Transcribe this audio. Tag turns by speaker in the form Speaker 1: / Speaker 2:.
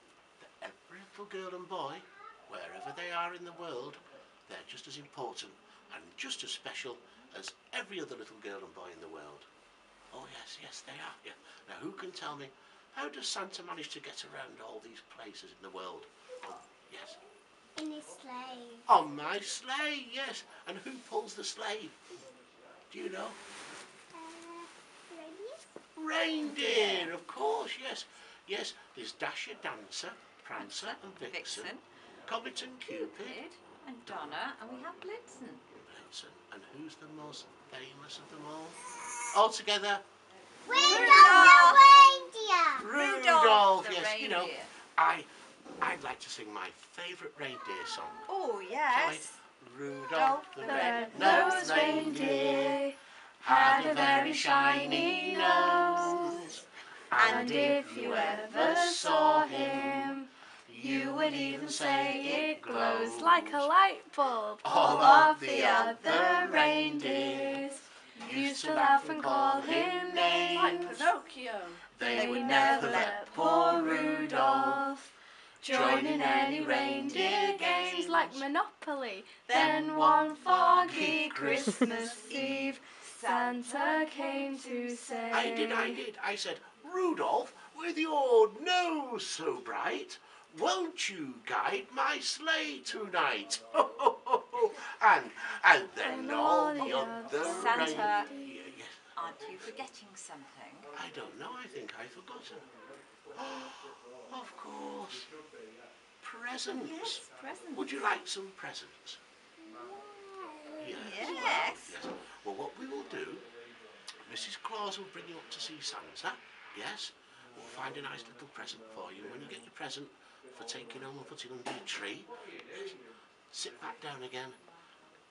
Speaker 1: that every little girl and boy, wherever they are in the world, they're just as important and just as special as every other little girl and boy in the world. Oh yes, yes they are. Yeah. Now who can tell me how does Santa manage to get around all these places in the world? Oh, yes.
Speaker 2: In his sleigh.
Speaker 1: On my sleigh, yes. And who pulls the sleigh? Do you know?
Speaker 2: Uh,
Speaker 1: Reindeer, of course, yes. Yes, there's Dasher, Dancer, Prancer and Vixen,
Speaker 3: Vixen,
Speaker 1: Comet and Cupid,
Speaker 3: Cupid, and Donner, and we have Blitzen.
Speaker 1: Blitzen. And who's the most famous of them all? All together,
Speaker 2: Rudolph the reindeer.
Speaker 1: Rudolph.
Speaker 3: the
Speaker 1: yes, you know. I, I'd like to sing my favourite reindeer song.
Speaker 3: Oh, yes.
Speaker 1: Rudolph the
Speaker 3: the
Speaker 1: red-nosed reindeer had a very shiny nose.
Speaker 4: And if you ever saw him, you would even say it glows like a light bulb.
Speaker 1: All
Speaker 4: of the other reindeers used to laugh and call him names. Like.
Speaker 5: Pinocchio.
Speaker 1: They
Speaker 4: They
Speaker 1: would
Speaker 4: never let poor Rudolph join in any reindeer games like Monopoly. Then one foggy Christmas Eve, Santa came to say.
Speaker 1: I did, I did. I said, Rudolph, with your nose so bright, won't you guide my sleigh tonight? and and then
Speaker 4: And
Speaker 1: all
Speaker 4: all
Speaker 1: the
Speaker 4: the
Speaker 1: other
Speaker 3: Santa.
Speaker 1: reindeer. Yes,
Speaker 3: Aren't you forgetting something?
Speaker 1: I don't know. I think I've forgotten. of course, presents.
Speaker 3: Yes, presents.
Speaker 1: Would you like some presents? Yes.
Speaker 3: Yes.
Speaker 1: Yes. Well, what we will do, Mrs. Claus will bring you up to see Santa. Yes. We'll find a nice little present for you. When you get your present for taking home and putting under your tree, yes, sit back down again.